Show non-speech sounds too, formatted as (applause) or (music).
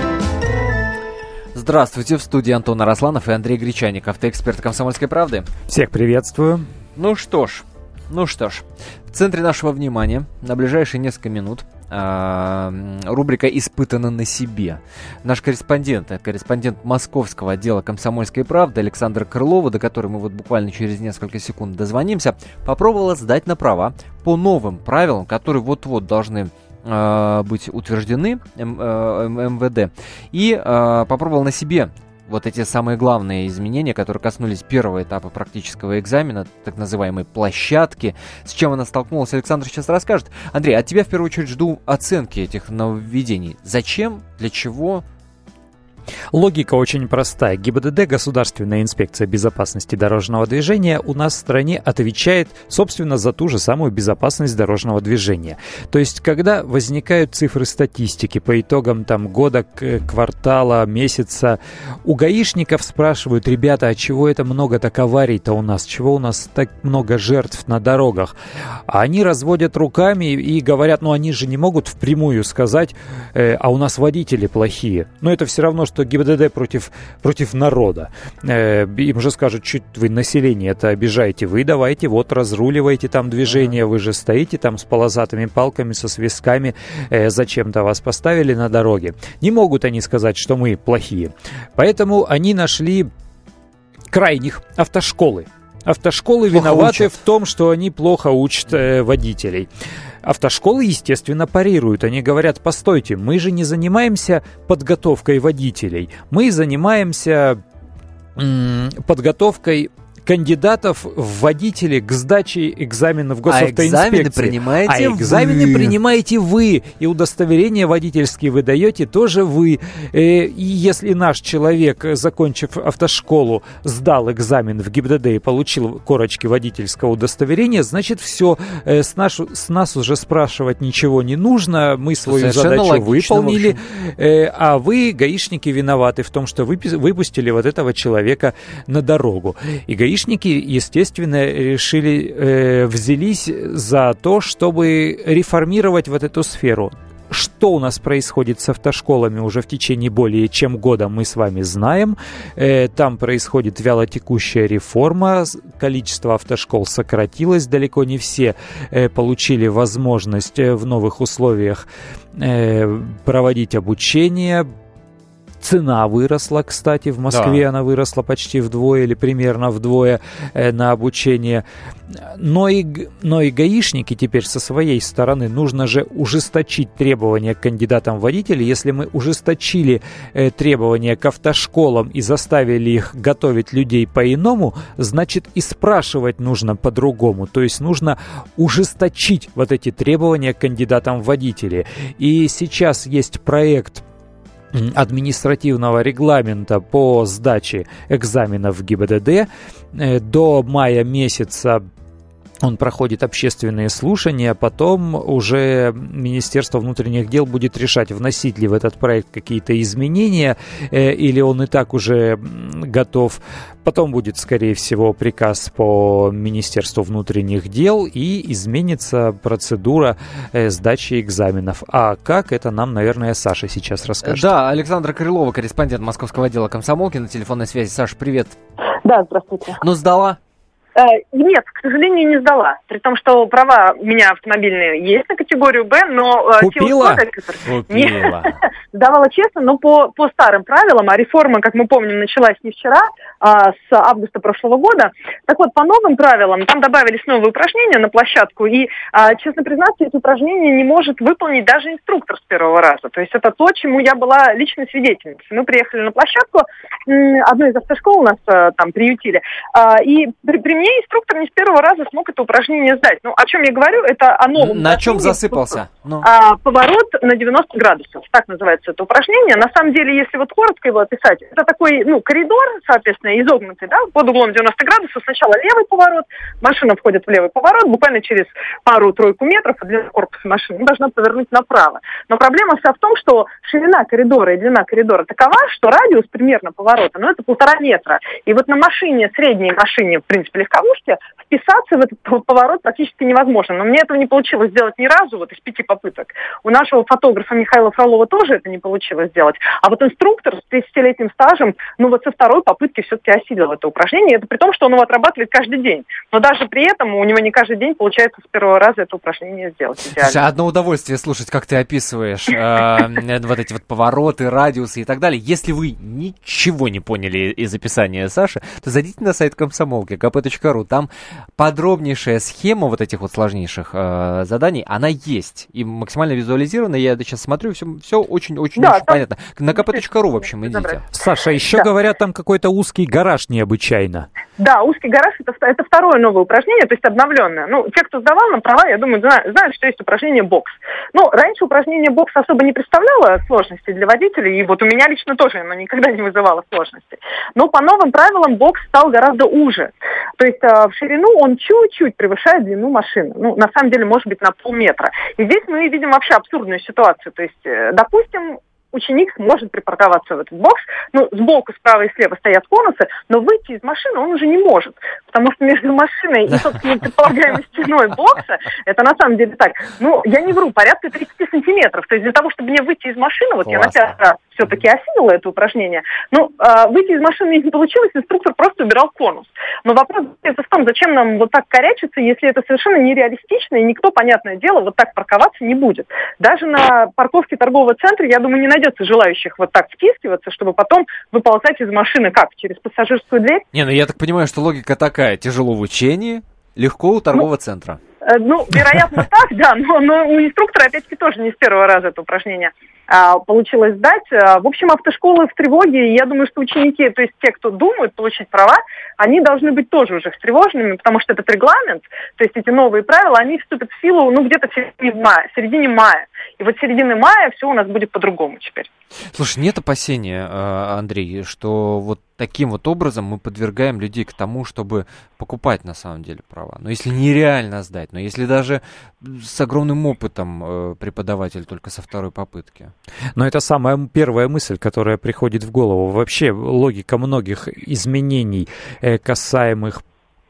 Здравствуйте, в студии Антон Арасланов и Андрей Гречаник, автоэксперт «Комсомольской правды». Всех приветствую. Ну что ж, ну что ж, в центре нашего внимания на ближайшие несколько минут э, рубрика «Испытано на себе». Наш корреспондент, корреспондент московского отдела «Комсомольской правды» Александр Крылова, до которой мы вот буквально через несколько секунд дозвонимся, попробовала сдать на права по новым правилам, которые вот-вот должны э, быть утверждены М, э, МВД. И э, попробовал на себе вот эти самые главные изменения, которые коснулись первого этапа практического экзамена, так называемой площадки. С чем она столкнулась, Александр сейчас расскажет. Андрей, от тебя в первую очередь жду оценки этих нововведений. Зачем, для чего, Логика очень простая. ГИБДД, Государственная инспекция безопасности дорожного движения, у нас в стране отвечает, собственно, за ту же самую безопасность дорожного движения. То есть, когда возникают цифры статистики по итогам там года, квартала, месяца, у гаишников спрашивают, ребята, а чего это много так аварий-то у нас? Чего у нас так много жертв на дорогах? А они разводят руками и говорят, ну они же не могут впрямую сказать, э, а у нас водители плохие. Но это все равно, что ГИБДД против, против народа. Э, им же скажут, чуть вы население это обижаете. Вы давайте вот разруливайте там движение, вы же стоите там с полосатыми палками, со свисками, э, зачем-то вас поставили на дороге. Не могут они сказать, что мы плохие. Поэтому они нашли крайних автошколы. Автошколы Плохо виноваты учат. в том, что они плохо учат э, водителей. Автошколы, естественно, парируют. Они говорят, постойте, мы же не занимаемся подготовкой водителей. Мы занимаемся подготовкой кандидатов в водители к сдаче экзаменов а госавтоинспекции. экзамены принимаете А экзамены вы. принимаете вы, и удостоверения водительские вы даете тоже вы. Э, И если наш человек, закончив автошколу, сдал экзамен в ГИБДД и получил корочки водительского удостоверения, значит все, э, с, нашу, с нас уже спрашивать ничего не нужно, мы свою Совершенно задачу логично, в выполнили, э, а вы, гаишники, виноваты в том, что выпи- выпустили вот этого человека на дорогу. И гаишники, естественно, решили, э, взялись за то, чтобы реформировать вот эту сферу. Что у нас происходит с автошколами уже в течение более чем года, мы с вами знаем. Э, Там происходит вялотекущая реформа, количество автошкол сократилось, далеко не все э, получили возможность э, в новых условиях э, проводить обучение. Цена выросла, кстати, в Москве Да. она выросла почти вдвое или примерно вдвое э, на обучение. Но и, но и гаишники теперь со своей стороны нужно же ужесточить требования к кандидатам в водители. Если мы ужесточили э, требования к автошколам и заставили их готовить людей по-иному, значит и спрашивать нужно по-другому. То есть нужно ужесточить вот эти требования к кандидатам в водители. И сейчас есть проект административного регламента по сдаче экзаменов в ГИБДД. Э, До мая месяца он проходит общественные слушания, потом уже Министерство внутренних дел будет решать, вносить ли в этот проект какие-то изменения, э, или он и так уже готов. Потом будет, скорее всего, приказ по Министерству внутренних дел и изменится процедура э, сдачи экзаменов. А как, это нам, наверное, Саша сейчас расскажет. Да, Александра Крылова, корреспондент московского отдела комсомолки на телефонной связи. Саш, привет. Да, здравствуйте. Ну, сдала? Э, нет, к сожалению, не сдала. При том, что права у меня автомобильные есть на категорию Б, но э, Купила? Купила. (laughs) Сдавала честно, но по, по старым правилам, а реформа, как мы помним, началась не вчера, а с августа прошлого года. Так вот, по новым правилам, там добавились новые упражнения на площадку, и, а, честно признаться, эти упражнения не может выполнить даже инструктор с первого раза. То есть это то, чему я была личной свидетельницей. Мы приехали на площадку, одну из автошкол у нас э, там приютили, а, и при мне инструктор не с первого раза смог это упражнение сдать. Ну, о чем я говорю, это о новом На чем засыпался? Ну. А, поворот на 90 градусов. Так называется это упражнение. На самом деле, если вот коротко его описать, это такой, ну, коридор, соответственно, изогнутый, да, под углом 90 градусов. Сначала левый поворот, машина входит в левый поворот, буквально через пару-тройку метров от длины корпуса машины должна повернуть направо. Но проблема вся в том, что ширина коридора и длина коридора такова, что радиус примерно поворота, ну, это полтора метра. И вот на машине, средней машине, в принципе, легковушке, вписаться в этот поворот практически невозможно. Но мне этого не получилось сделать ни разу, вот из пяти попыток. У нашего фотографа Михаила Фролова тоже это не получилось сделать. А вот инструктор с 30-летним стажем, ну вот со второй попытки все-таки осилил это упражнение. Это при том, что он его отрабатывает каждый день. Но даже при этом у него не каждый день получается с первого раза это упражнение сделать идеально. Слушай, одно удовольствие слушать, как ты описываешь э, (laughs) вот эти вот повороты, радиусы и так далее. Если вы ничего не поняли из описания Саши, то зайдите на сайт комсомолки. Там подробнейшая схема вот этих вот сложнейших э, заданий, она есть. И максимально визуализирована. Я сейчас смотрю, все, все очень-очень да, понятно. На kp.ru, в общем, идите. Саша, еще да. говорят, там какой-то узкий гараж необычайно. Да, узкий гараж это, это второе новое упражнение, то есть обновленное. Ну, те, кто сдавал на права, я думаю, знают, знают, что есть упражнение бокс. Ну, раньше упражнение бокс особо не представляло сложности для водителей, и вот у меня лично тоже оно никогда не вызывало сложности. Но по новым правилам бокс стал гораздо уже. То есть э, в ширину он чуть-чуть превышает длину машины. Ну, на самом деле, может быть, на полметра. И здесь мы видим вообще абсурдную ситуацию. То есть, э, допустим, ученик сможет припарковаться в этот бокс. Ну, сбоку, справа и слева стоят конусы, но выйти из машины он уже не может. Потому что между машиной и, собственно, предполагаемой стеной бокса, это на самом деле так, ну, я не вру, порядка 30 сантиметров. То есть для того, чтобы мне выйти из машины, вот Классно. я на пятый раз все-таки осилила это упражнение, ну, э, выйти из машины не получилось, инструктор просто убирал конус. Но вопрос в том, зачем нам вот так корячиться, если это совершенно нереалистично, и никто, понятное дело, вот так парковаться не будет. Даже на парковке торгового центра, я думаю, не найдется желающих вот так втискиваться, чтобы потом выползать из машины как? Через пассажирскую дверь? Не, ну я так понимаю, что логика такая. Тяжело в учении, легко у торгового ну, центра. Э, ну, вероятно, так, да, но, но у инструктора, опять-таки, тоже не с первого раза это упражнение а, получилось сдать. А, в общем, автошколы в тревоге, и я думаю, что ученики, то есть те, кто думают получить права, они должны быть тоже уже встревоженными, потому что этот регламент, то есть эти новые правила, они вступят в силу, ну, где-то в середине мая. В середине мая. И вот середины мая все у нас будет по-другому теперь. Слушай, нет опасения, а, Андрей, что вот таким вот образом мы подвергаем людей к тому, чтобы покупать на самом деле права. Но если нереально сдать, но если даже с огромным опытом э, преподаватель только со второй попытки. Но это самая первая мысль, которая приходит в голову. Вообще логика многих изменений, э, касаемых